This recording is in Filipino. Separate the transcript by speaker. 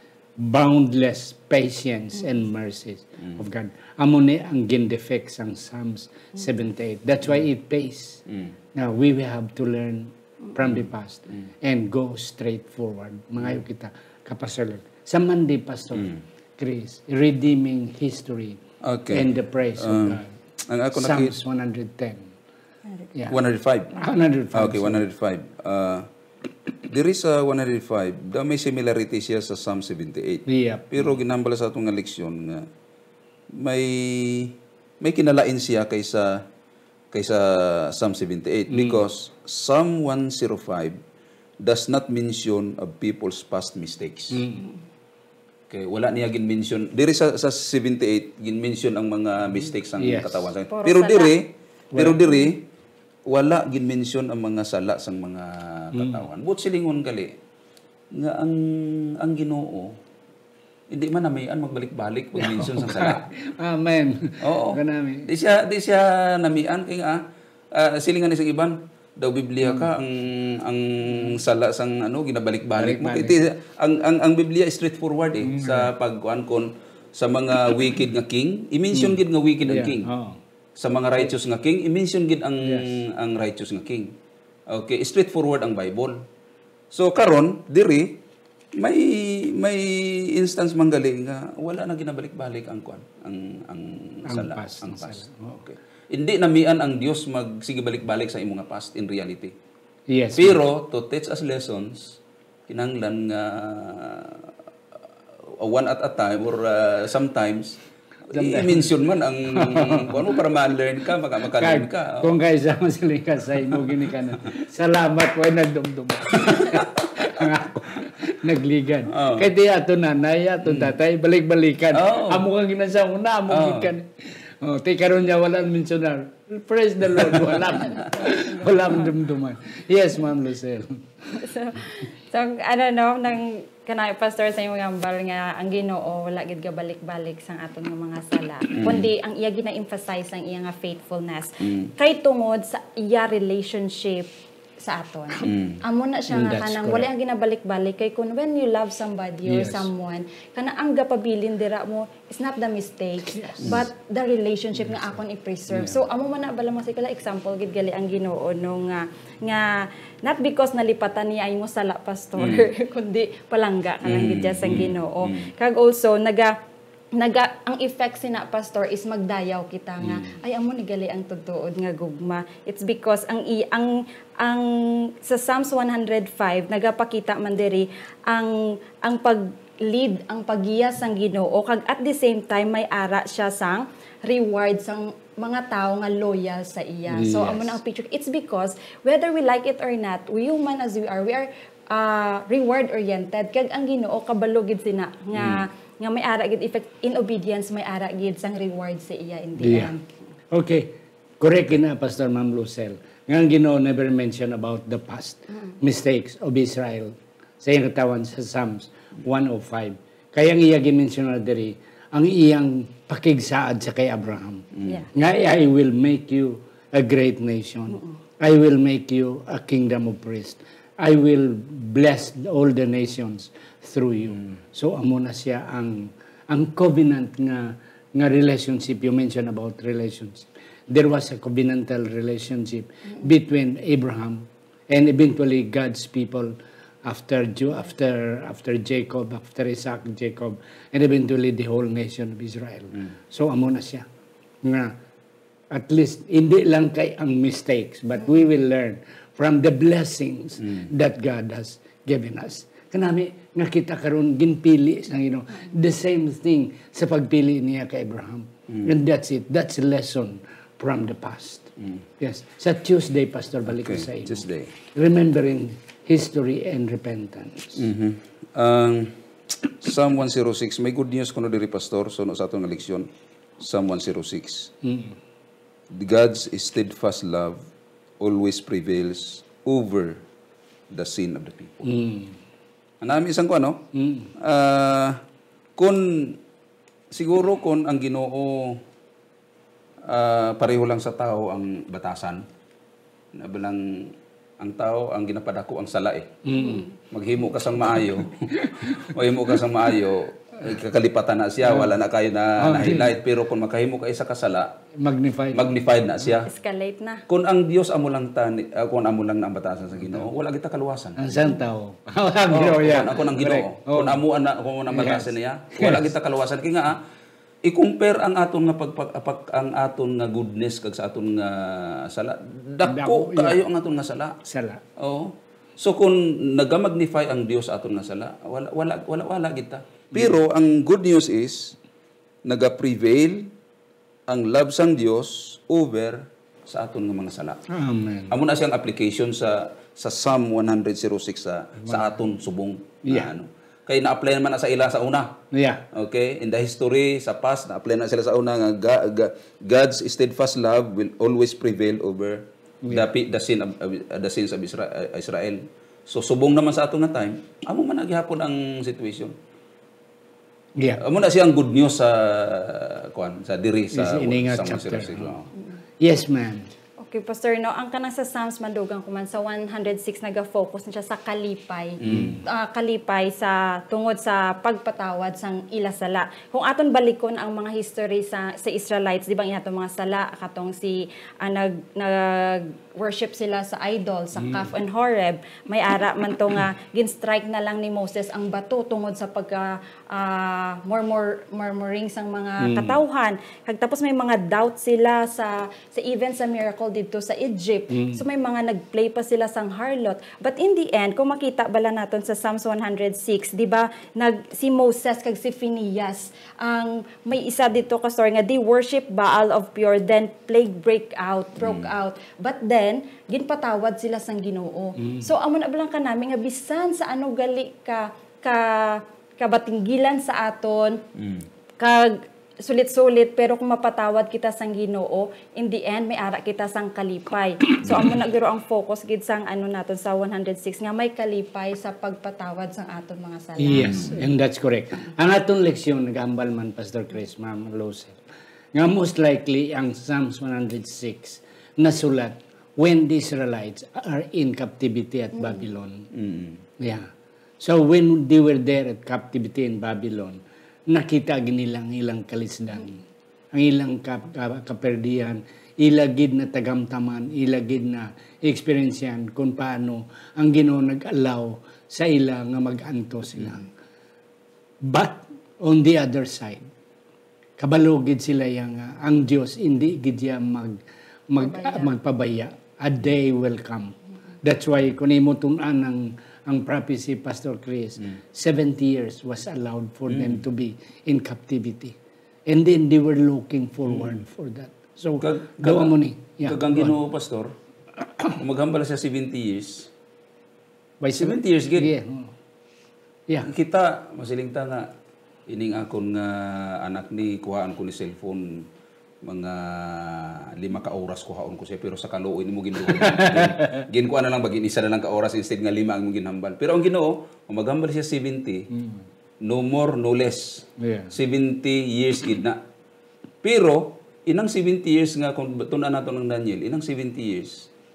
Speaker 1: boundless patience and mercies of God. Amo ni ang gindefect sang Psalms 78. That's why it pays. Now we will have to learn from the past and go straight forward. Mga kita kapasal. Sa Monday, Pastor Chris, redeeming history
Speaker 2: Okay.
Speaker 1: and the praise of God.
Speaker 2: Ang ako
Speaker 1: Psalms 110. Yeah.
Speaker 2: 105.
Speaker 1: 105.
Speaker 2: Ah, okay, 105. Uh, diri sa 105, daw may similarity siya sa Psalm 78.
Speaker 1: Yeah.
Speaker 2: Pero ginambala sa atong leksyon nga may may kinalain siya kaysa kaysa Psalm 78 because Psalm 105 does not mention of people's past mistakes. Okay, wala niya gin-mention. Diri sa, sa 78, gin-mention ang mga mistakes ng
Speaker 1: Yes.
Speaker 2: katawan. sa-
Speaker 3: Puro
Speaker 2: Pero
Speaker 3: sala.
Speaker 2: diri, pero diri, wala gin-mention ang mga sala sang mga katawan. But silingon gali, nga ang ang ginoo, hindi man namian magbalik-balik pag mention sang sala.
Speaker 1: Amen.
Speaker 2: Oo.
Speaker 1: Kanami.
Speaker 2: Di siya di siya namian kay nga ah, silingan ni sa iban daw Biblia ka ang ang sala sang ano ginabalik-balik mo. Iti ang ang ang Biblia straightforward eh sa pagkuan kon sa mga wicked nga king i-mention gid nga wicked ang king.
Speaker 1: Oo.
Speaker 2: sa mga righteous nga king i-mention gid ang ang righteous nga king. Okay straightforward ang Bible. So karon diri may may instance manggali nga wala na ginabalik-balik ang kuan ang ang, sala
Speaker 1: past,
Speaker 2: ang
Speaker 1: ang
Speaker 2: past. okay hindi namian ang Dios mag sige balik-balik sa imong past in reality
Speaker 1: Yes.
Speaker 2: pero to teach us lessons kinanglan nga uh, one at a time or uh, sometimes i-mention man ang ano para ma-learn ka, maka maka-learn ka.
Speaker 1: Kung kaya sa sila ka sa imo gini ka na. Salamat po nagdumdum. Ang ako nagligan.
Speaker 2: Oh.
Speaker 1: Kaya di ato nanay, ato tatay, balik-balikan.
Speaker 2: Oh.
Speaker 1: Amo kang ginasa una, amo
Speaker 2: Oh.
Speaker 1: gid ka. Oh, ti karon niya wala mentionar. Praise the Lord. Wala. wala dumduman. Yes, Ma'am Lucille.
Speaker 3: so, so ano no nang kanay pastor sa imong gambal nga ang Ginoo wala gid ka balik-balik sang aton nga mga sala kundi ang iya gina-emphasize ang iya nga faithfulness kay tungod sa iya relationship sa aton. Amo na siya
Speaker 1: Mm,
Speaker 3: nga kanang wala ang ginabalik-balik. Kay kun when you love somebody or
Speaker 1: Yes.
Speaker 3: someone kana ang gapabilin dira mo is not the mistake but the relationship nga akon i-preserve. So amo man na bala mo sikala example gid gali ang Ginoo no nga nga not because nalipatan niya ay mo sala pastor kundi palangga ka lang gid sa Ginoo. Kag also naga naga ang effect sina pastor is magdayaw kita nga. Ay amo ni gali ang tutuod nga gugma. It's because ang i ang ang sa Psalms 105 nagapakita man diri ang ang pag lead ang paggiya sang Ginoo. Kag at the same time may ara siya sang reward sang mga tao nga loyal sa iya. So amo na ang picture. It's because whether we like it or not we human as we are we are uh, reward oriented kag ang Ginoo kabalo gid sina nga nga may ara gid effect in obedience may ara gid sang reward sa iya in the
Speaker 1: Yeah.
Speaker 3: end.
Speaker 1: Okay. Correct na, Pastor Ma'am Lucelle. Nga ang Ginoo never mention about the past mistakes of Israel sa iyang katawan sa Psalms 105. Kaya ang iya gimension na diri ang iyang pakigsaad sa kay Abraham.
Speaker 3: Yeah.
Speaker 1: Nga I will make you a great nation. I will make you a kingdom of priests. I will bless all the nations through you. So amo na siya ang ang covenant nga nga relationship you mentioned about relationship. There was a covenantal relationship between Abraham and eventually God's people after Ju- after after Jacob, after Isaac, Jacob, and eventually the whole nation of Israel. So amo na siya nga at least hindi lang kay ang mistakes but we will learn from the blessings that God has given us. Kanami nga kita karon ginpili sa Ginoo the same thing sa pagpili niya kay Abraham. And that's it. That's a lesson from the past. Yes. Sa Tuesday, Pastor, balik
Speaker 2: Okay,
Speaker 1: sa iyo.
Speaker 2: Tuesday.
Speaker 1: Remembering history and repentance.
Speaker 2: Mhm. Ang Psalm 106, may good news kuno diri pastor so no sa atong leksyon. Psalm 106. The God's steadfast love always prevails over the sin of the people.
Speaker 1: Mm.
Speaker 2: Anami isang ko ano? Ah, kung siguro kung ang Ginoo ah, pareho lang sa tao ang batasan. Nabalang ang tao ang ginapadako ang sala eh. Maghimo ka sang maayo. Maghimo ka sang maayo, kakalipatan na siya, wala na kayo na, na highlight pero kung makahimo ka isa kasala,
Speaker 1: Magnified.
Speaker 2: magnified na siya.
Speaker 3: Escalate na.
Speaker 2: Kung ang Dios amo lang tani, ah, kung amo lang na ang batasan sa Ginoo, wala kita kaluwasan.
Speaker 1: ang isang tao. ang
Speaker 2: Oo,
Speaker 1: Ginoo yan.
Speaker 2: kung ako nang Ginoo.
Speaker 1: Correct.
Speaker 2: Kung amo ana kung ang batasan niya, wala kita kaluwasan kay nga ah, i-compare ang aton nga pagpag pag- ang aton nga goodness kag sa aton nga sala. Dako kaayo ang aton nga sala.
Speaker 1: Sala.
Speaker 2: Oo. So kung nagamagnify ang Dios aton nga sala, wala wala wala wala kita. Pero ang good news is naga-prevail ang love sang Dios over sa aton nga mga sala.
Speaker 1: Amen.
Speaker 2: Amo na siyang application sa sa Psalm 106 sa sa aton subong na
Speaker 1: Yeah.
Speaker 2: ano. Kay na-apply naman na sa ila sa una.
Speaker 1: Yeah.
Speaker 2: Okay, in the history sa past na-apply na sila sa una nga Ga- Ga- God's steadfast love will always prevail over the pi- the sin of, of- the sins of uh, Israel. So subong naman sa aton nga time, amo man naghapon ang situation.
Speaker 1: Yeah.
Speaker 2: Amo na siyang good news sa kuan sa diri sa
Speaker 1: Is in Ingat
Speaker 2: sa
Speaker 1: chapter.
Speaker 2: Mosirasig. Oo.
Speaker 1: Yes, ma'am.
Speaker 3: Okay, Pastor, no, ang kanang sa Psalms madugang kuman sa 106 naga-focus na siya sa kalipay. Ah, kalipay sa tungod sa pagpatawad sang ila sala. Kung aton balikon ang mga history sa sa Israelites, di ba nga mga sala katong si ah, nag nag worship sila sa idol sa Kaf and Horeb. May ara man to nga gin-strike na lang ni Moses ang bato tungod sa pagka ah, murmur murmuring sang mga katawhan. Kag tapos may mga doubt sila sa sa even sa miracle dito sa Egypt. So may mga nagplay pa sila sang harlot. But in the end, kung makita bala naton sa Psalms 106, di ba, nag si Moses kag si Phineas ang may isa dito ka story nga they worship Baal of Peor then plague break out, broke out. But then ginpatawad sila sang Ginoo. So amo na balang kanami nga bisan sa ano gali ka ka kabatinggilan sa aton kag sulit-sulit pero kung mapatawad kita sang Ginoo in the end may ara kita sang kalipay so amo na giro ang focus gid sang ano naton sa 106 nga may kalipay sa pagpatawad sang aton mga sala
Speaker 1: Yes, and that's correct. Ang atong leksyon, nagambal man, Pastor Chris, Ma'am Loser, nga most likely ang Psalms 106 nasulat when the Israelites are in captivity at Babylon. Yeah. So when they were there at captivity in Babylon, nakita nilang ilang kalisdan, ang ilang kap, kap- kaperdian, ilagid na tagamtaman, ilagid na experience yan kung paano ang Ginoo nag-allow sa ila nga mag-anto sila. But on the other side, kabalugid sila yang ah, ang Dios hindi gid mag, mag ah, magpabaya. A day will come. That's why kung imo tun-an ang ang prophecy Pastor Chris, 70 years was allowed for them to be in captivity. And then they were looking forward for that. So,
Speaker 2: Kag-
Speaker 1: gawa mo ni. Yeah,
Speaker 2: Kagang. Ginoo pastor, kung maghambal siya 70 years,
Speaker 1: By
Speaker 2: 70 years gid.
Speaker 1: Yeah. oh. Yeah.
Speaker 2: Kita masiling ta nga ining akon nga anak ni kuhaan ko ni cellphone mga lima ka oras kuhaon ko siya pero sa kaluoy nimo ginuho. Gin ko na lang bagin isa na lang ka oras instead nga lima ang ginhambal. Pero ang Ginoo, maghambal siya 70, no more no less.
Speaker 1: Yeah.
Speaker 2: 70 years gid na. Pero inang 70 years nga kung tunan nato ng Daniel, inang 70 years.